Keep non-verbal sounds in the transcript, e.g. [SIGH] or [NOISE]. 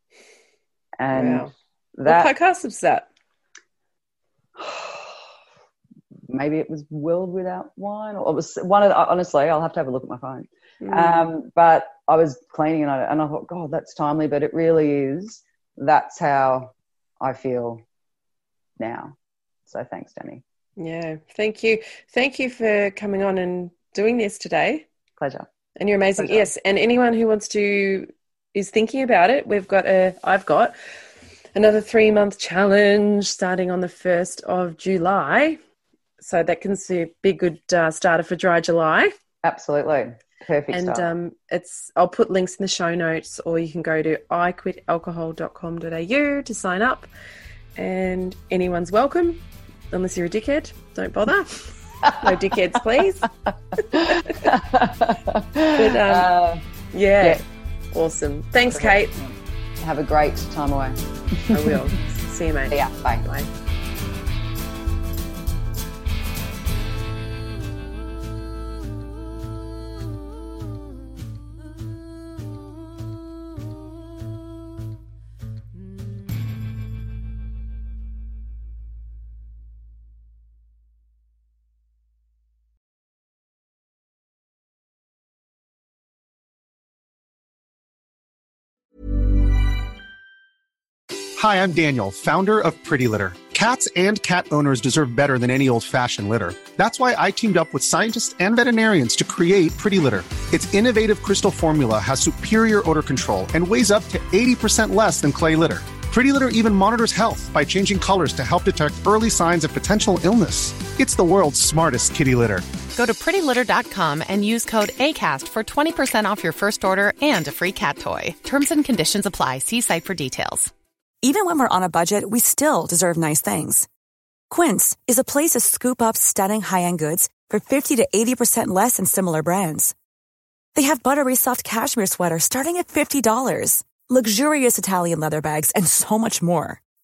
And Wow. that what podcast is that? Maybe it was World Without Wine, or it was one of the, honestly, I'll have to have a look at my phone. Mm. Um, but I was cleaning and I, and I thought, God, that's timely, but it really is. That's how I feel now. So thanks, Danny. yeah, thank you. Thank you for coming on and doing this today. Pleasure. And you're amazing. Pleasure. Yes. And anyone who wants to is thinking about it, we've got a I've got another three month challenge starting on the first of July. So that can be a good uh, starter for dry July. Absolutely. Perfect. and um, it's I'll put links in the show notes, or you can go to iquitalcohol.com.au to sign up. And anyone's welcome, unless you're a dickhead. Don't bother. no [LAUGHS] dickheads, please. [LAUGHS] But um, Uh, yeah, yeah. awesome. Thanks, Kate. have a great time away. I will. See you, mate. Yeah. Bye. Bye. Hi, I'm Daniel, founder of Pretty Litter. Cats and cat owners deserve better than any old fashioned litter. That's why I teamed up with scientists and veterinarians to create Pretty Litter. Its innovative crystal formula has superior odor control and weighs up to 80% less than clay litter. Pretty Litter even monitors health by changing colors to help detect early signs of potential illness. It's the world's smartest kitty litter. Go to prettylitter.com and use code ACAST for 20% off your first order and a free cat toy. Terms and conditions apply. See site for details. Even when we're on a budget, we still deserve nice things. Quince is a place to scoop up stunning high end goods for 50 to 80% less than similar brands. They have buttery soft cashmere sweaters starting at $50, luxurious Italian leather bags, and so much more.